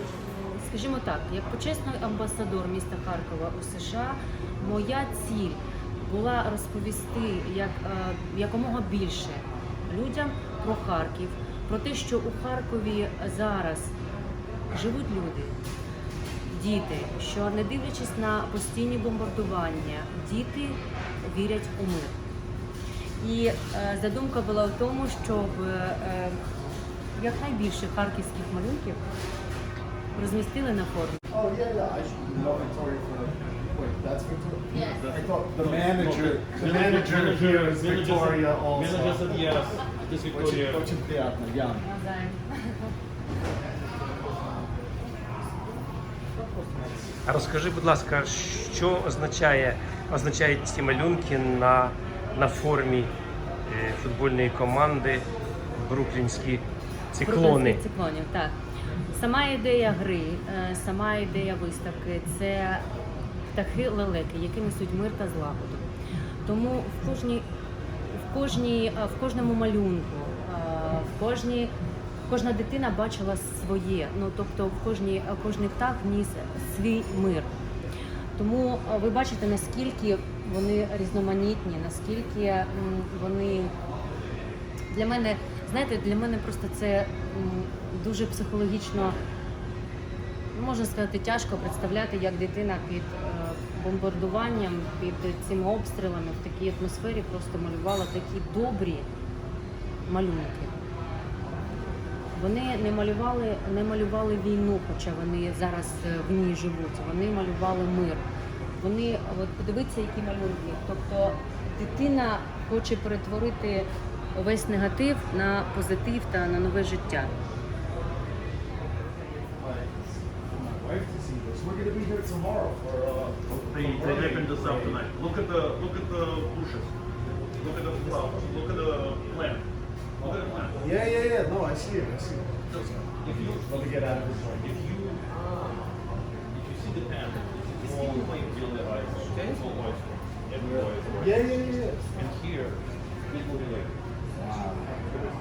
Скажімо так, як почесний амбасадор міста Харкова у США, моя ціль була розповісти як, е, якомога більше людям про Харків, про те, що у Харкові зараз живуть люди, діти, що не дивлячись на постійні бомбардування, діти вірять у мир. І е, задумка була в тому, щоб е, е, якнайбільше харківських малюнків розмістили на. Oh, for. Wait, that's Victoria? Yes. I thought the manager, the manager here is Victoria also. Manager said yes. This Очень, очень приятно, Ян. Розкажи, будь ласка, що означає, означають ці малюнки на, на формі е, футбольної команди Бруклінські циклони? Циклонів, так. Сама ідея гри, е, сама ідея виставки це птахи лелеки, які несуть мир та злагоду. Тому в кожній, в кожній, е, в кожному малюнку, в кожній, кожна дитина бачила своє. Ну тобто, в кожній, е, кожний птах ніс свій мир. Тому е, ви бачите, наскільки вони різноманітні, наскільки вони для мене, знаєте, для мене просто це дуже психологічно, можна сказати, тяжко представляти, як дитина під е, бомбардуванням, під цими обстрілами в такій атмосфері просто малювала такі добрі малюнки. Вони не малювали, не малювали війну, хоча вони зараз е, в ній живуть. Вони малювали мир. Вони от подивіться, які малюнки. Тобто дитина хоче перетворити весь негатив на позитив та на нове життя. Look at the look at the bushes. Look at the flowers. No, I see it. I see it. If you Let me get out of this way. if you if you see the plant, it's all white yellow eyes. Okay, it's all white. Everywhere is. Yeah, yeah, yeah, yeah. And here, it will be like Wow.